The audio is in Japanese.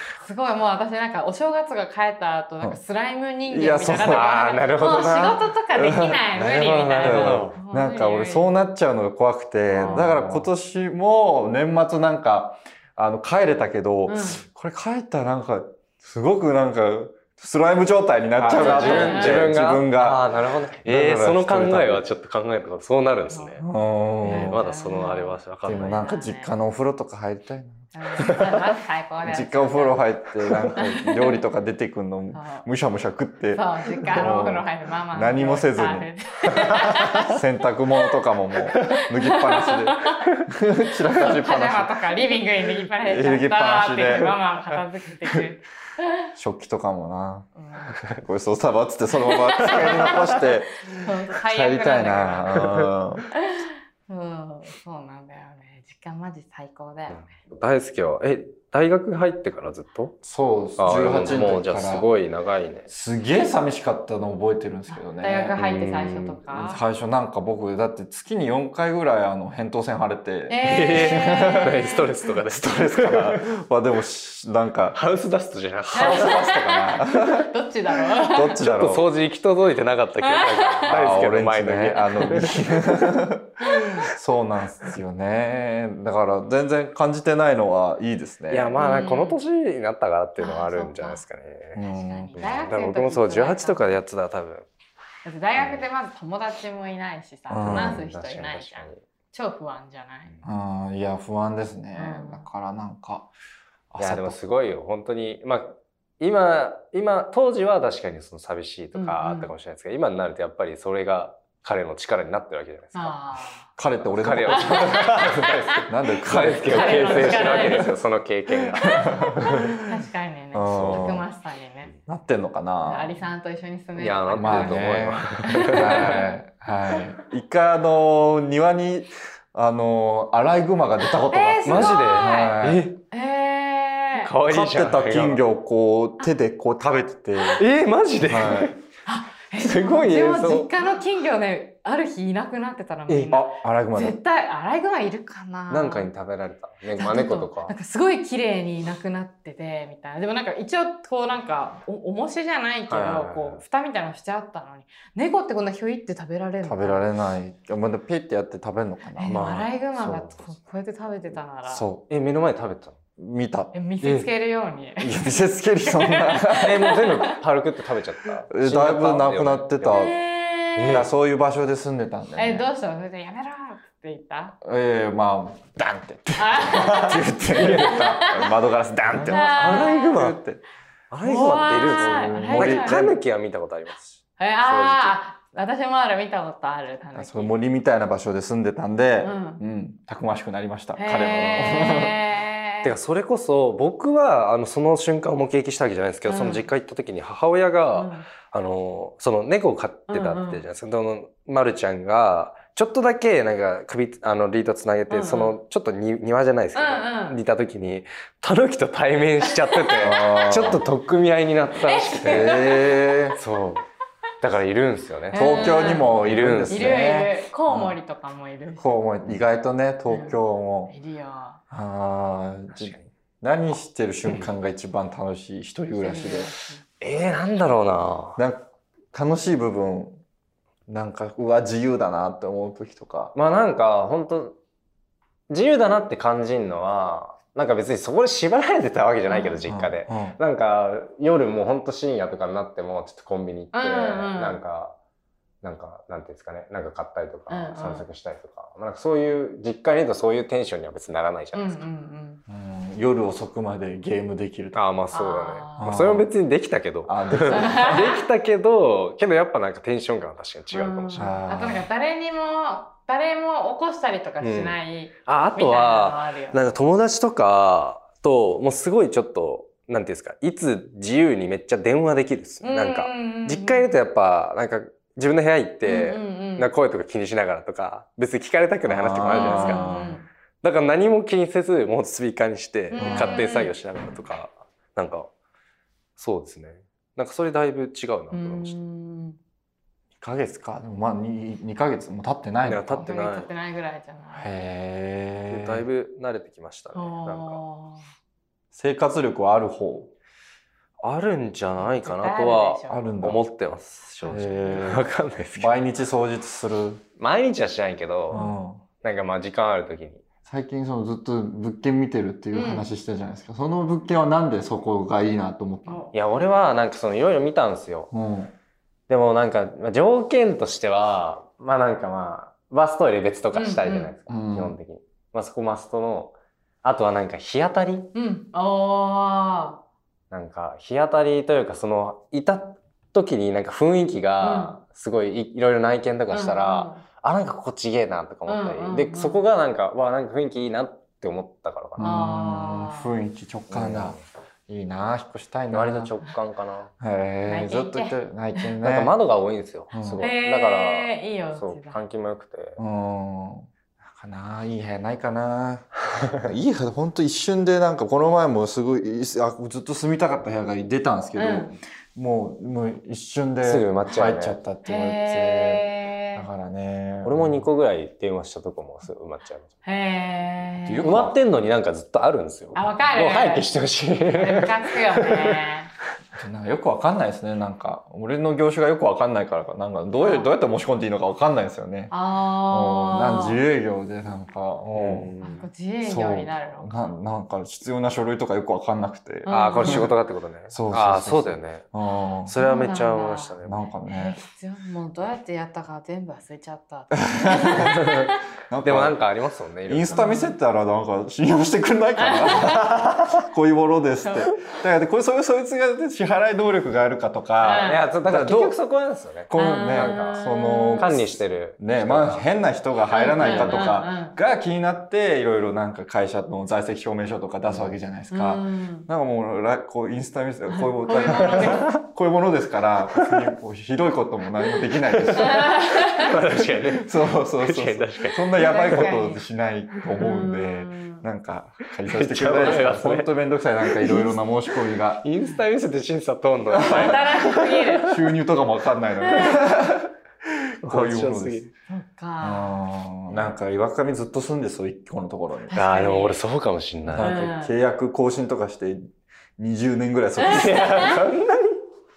すごいもう私なんかお正月が帰った後なんかスライム人い間やみたいなそうあーなるほどなもう仕事とかできない無理みたいなるなほいですか。なんか俺 そうなっちゃうのが怖くて、だうんから今年も年末なんか、あの、帰れたけど、 うんこれ帰ったらなんか、すごくなんか、スライム状態になっちゃうなとあ思って、自分自分が。あーなるほど。ええーその考その考ええははちょっと考えたことそうなるんですね。ううんんまだそのあれはわかでんもな。ないんか実家のお風呂とか入りたいな。うんまず最高だよ。実家お風呂入って、なんか料理とか出てくんの、 むしゃむしゃ食って。そう、実家のお風呂入るママの何もせずにあれ洗濯物とかももう脱ぎっぱなしで 散らかしっパジャぱなマとかリビングに脱ぎっぱなしで脱ぎっぱなしでやったーってママが片付けてくれる。し食器とかもなうんごちそうさまっつってそのまま机に残してほんと帰最悪りんだけどたい。なうん、そうなんだよね。実家マジ最高だよね。大好きは、え、大学入ってからずっとそうあー18のもうじ時かゃあらすすごい長いね。げえ寂しかったの覚えてるんですけどね大学入って最初とか。最初なんか僕だって月に4回ぐらいあの扁桃腺腫れてえー、 ストレスとかで。ストレスかなまあでもしなんかハウスダストじゃなくて。ハウスバスとかどっちだろう。などっちちょだっろとう掃除行き届いてなかったけど、大好きの前の家。あ俺んちねあの そうなんですよねだから全然感じてないのはいいですねいやまあなうんこの年になったからっていうのはあるんじゃないですかね。ううんん確だ大学生の時から僕もそう辛いか18とかでやってたら多分。だって大学でまず友達もいないしさ、うん話す人いないじゃん。超不安じゃない。うんいや不安ですね、うんだからなんかいやでも朝とすごいよ本当にまあ今今当時は確かにその寂しいとかあったかもしれないですけど、今になるとやっぱりそれが彼の力になってるわけじゃないですか。あ彼って俺の彼をなんで彼を彼っ形て彼の力成してるわけですよその経験が。あ、確かにね。たうんくましさにね。なってんのかなアリさんと一緒に住める。いやなまってるあと思うねよ。はい、はい、一回あの庭にあのアライグマが出たことがあえーってすごいマジではいええー、可愛飼いっじゃてん。 た金魚をこう手でこう食べててえーマジで。はいえすごい映像うちも実家の金魚ね、ある日いなくなってたのみんな。あ、アライグマだ。絶対、アライグマいるかななんかに食べられた。ね、だ真けど猫とかなん。かすごい綺麗にいなくなってて、みたいな。でもなんか一応、こうなんか、お、重しじゃないけはいはいはいど、こう、蓋みたいなのしちゃったのに、猫ってこんなひょいって食べられるの食べられれない。まだピッてやって食べるのかな。え、まあアライグマがそうここうやって食べてたなら、そえ、目の前で食べてたのう。見た。え見せつけるように。いや見せつけるそん な。え、もう全部パルクって食べちゃった。えだいぶなくなってたえみんえなそういう場所で住んでたんだえ、よ、ね。どうしたのそれでやめろって言 ったええまあ、ダンってってあ言って、窓ガラスダンって。アライグマって。アライグマっているんです怖いよ。なんかタヌキは見たことありますし。えあー私もある見たことあるタヌキその森みたいな場所で住んでたんで、ううん、たくましくなりました、彼も。へー てかそれこそ僕はあのその瞬間を目撃したわけじゃないんですけど、うんその実家行った時に母親が、うんあのその猫を飼ってたってじゃないですか、そのまるちゃんがちょっとだけなんか首あのリードつなげうて、んうんそのちょっとに庭じゃないですけど、うんうんいた時にタヌキと対面しち ゃっててあーちょっと取っ組み合いになったらしくてえー、そうだからいるんですよね。えー東京にもいるんですいるいね。るコウモリとかもいるしこうも意外とね東京も、いるよあー確じかに何してる瞬間が一番楽しい一人暮らしでえー、なんだろうな。なんか楽しい部分なんかうわ自由だなって思う時とかまあなんか本当自由だなって感じるのはなんか別にそこで縛られてたわけじゃないけどうん実家で、うんうんなんか夜もうほんと深夜とかになってもちょっとコンビニ行って、うんうんなんかなんかなんていうんですかねなんか買ったりとか、うんうん散策したりとかなんかそういう実家にいるとそういうテンションには別にならないじゃうんうんうないですか、んうん夜遅くまでゲームできるとかああまあそうだねあーまあそれも別にできたけど であでき きたたけどけどやっぱなんかテンション感は確かに違うかもしれない、ないうんあとなんか誰にも誰も起こしたりとかしないみああたいなとのははあるよなんか友達とかと、もうすごいちょっと、なんていうんですか、いつ自由にめっちゃ電話できるっすね。なんか、実家いるとやっぱ、なんか自分の部屋行って、なんか声とか気にしながらとか、別に聞かれたくない話とかもあるじゃないですあか。ーだから何も気にせず、もうスピーカーにしてうん、勝手に作業しながらとか、なんか、そうですね。なんかそれだいぶ違うなとうんうんうん思いました。うん2ヶ月かでもまあ 2, 2ヶ月も経ってないのいや経かっ本て当ないに立ってないぐらいじゃないへえだいぶ慣れてきましたね。おなんか、ー生活力はある方あるんじゃないかなとは絶対あるんだ思ってます、正へ直。ーわかんないですけど。毎日掃除する、毎日はしないけど、うん、なんかまあ時間ある時に。最近そのずっと物件見てるっていう話したじゃないですか、その物件はなんでそこがいいなと思ったの、おいや、俺はなんかそのいろいろ見たんですよ。うん、でもなんか、まあ条件としては、まあなんかまあ、バストイレ別とかしたいじゃないですか、うんうん基本的に。まあそこマストの、あとはなんか日当たりうんあなんか日当たりというかその、いた時になんか雰囲気が、すごいいいろいろ内見とーかしたら、あ、なんかここちげえなとか思ったり、うんうんうんで、そこがなんか、わあ、なんか雰囲気いいなって思ったからかうな。んあー雰囲気直感だ、いいなあ引っ越したいうんな割と直感かな。へえず内見っと言ってる内見ねなんか窓が多いんですよ、うんすうんごい。だから、へーいいよそううちだ換気も良くてうんなんかなあいい部屋ないかな いい部屋ほんと一瞬でなんかこの前もすごいいいあずっと住みたかった部屋が出たんですけど、うんもうもう一瞬ですぐ埋まっちゃう入よねっちゃったって言われてへだからね俺も2個ぐらい電話したとこもすぐ埋まっちゃうーへよーく埋まってんのになんかずっとあるんですよあわかるもう早くしてほしいムカつくよねなんかよくわかんないですね。なんか、俺の業種がよくわかんないからか、なんかどうや、あどうやって申し込んでいいのかわかんないですよね。うんなんあ自ー営業でなんか、ううんあ自営業になるのかななんか必要な書類とかよくわかんなくて。ああこれ仕事だってことねそうそうそうそうああそうだよねうんそれはめっちゃ思いましたねなんかえーね。必要もうどうやってやったか全部忘れちゃったなんでもなんか、かありますもんねいろいろインスタ見せたらなんか信用してくんないか な。こういうものですって。だからで、これ、それそいつが支払い能力があるかといか、やそうだから結局そこなんですよねこうね、あーその、管理してるねまあ、変な人が入らないかとうんうんうんうかんが気になっていろいろなんか会社の在籍表明書とか出すわけじゃないですか。うんなんかもうらこうインスタ見せこういう もこういうものですのこういうものですから別にこうひどいことも何もできないですし確かにね そうそうそう確そかに確かにんなやばいことしないと思うんでんなんか解消してくれないですめっちゃ思いまか すね本当めんどくさいなんかいろいろな申し込みがインスタ見見せて審査通んのやっぱ り働きすぎる。 収入とかもわかんないのに。こういうもの強ですぎする。そっか。あーなんか岩上ずっと住んでそう一個のところに。確かにああ、でも俺そうかもしんない。なんか契約更新とかして20年ぐら いそっちいや、そんなに。